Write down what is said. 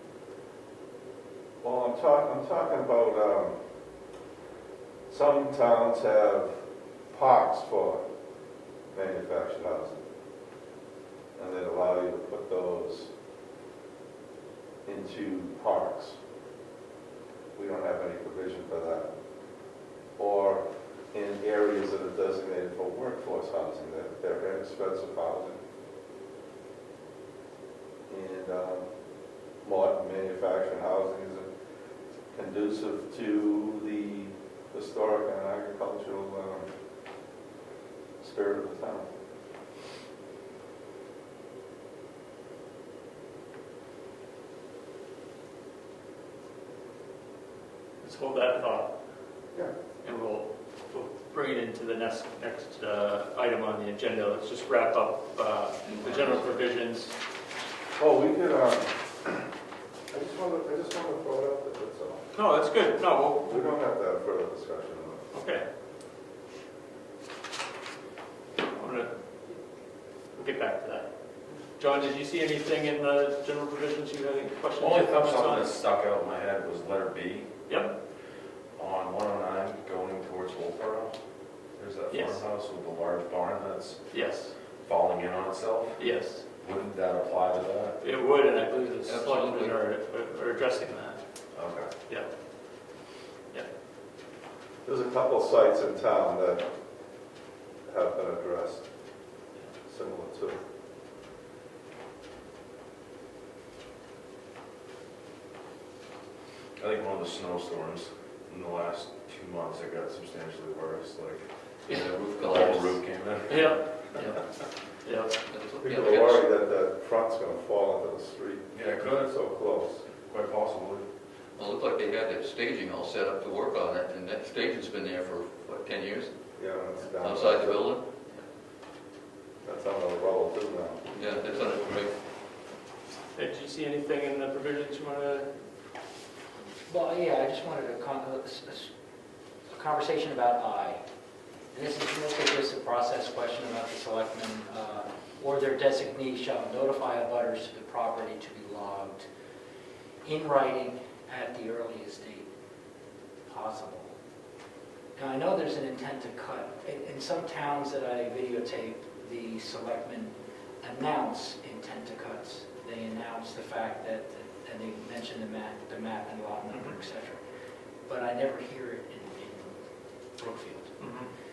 Well, I'm talking, I'm talking about, um, some towns have parks for manufactured housing. And they allow you to put those into parks. We don't have any provision for that. Or in areas that are designated for workforce housing, that they're inexpensive housing. And, um, modern manufactured housing is conducive to the historic and agricultural um, spirit of the town. Let's hold that thought. Yeah. And we'll, we'll bring it into the next, next uh, item on the agenda. Let's just wrap up uh, the general provisions. Oh, we could, um, I just want to, I just want to throw it out there, that's all. No, that's good. No, We don't have to have further discussion on it. we'll- okay. I'm gonna, we'll get back to that. John, did you see anything in the general provisions you had any questions? or Only thing comments something on? that stuck out in my head was letter B Yep, on 109 going towards Wolfboro. There's that Yes. farmhouse with the large barn that's yes, falling in on itself. yes. Wouldn't that apply to that? It would, and I believe the Absolutely. selectmen are, are addressing that. Okay. Yeah, There's a couple of sites in town that have been addressed, similar to. I think one of the snowstorms in the last two months, it got substantially worse, like, Yeah, roof the whole collapse. roof came in. yeah, yeah, yeah. People are worried that that front's going to fall into the street. Yeah, it could, So close. quite possibly. Well, it looked like they had that staging all set up to work on it, and that staging's been there for, what, 10 years? Yeah, it's down. Outside the building? That's on the roll too now. Yeah, that's on it, right? Hey, Did you see anything in the provisions you want to, Well, yeah, I just wanted a con, a s- a s- a conversation about I. And this is mostly just a process question about the selectmen, uh, or their designee shall notify abutters to the property to be logged in writing at the earliest date possible. Now, I know there's an intent to cut. In, in some towns that I videotape, the selectmen announce intent to cuts. They announce the fact that, and they mention the map, the map and lot number, et cetera. But I never hear it in, in Brookfield.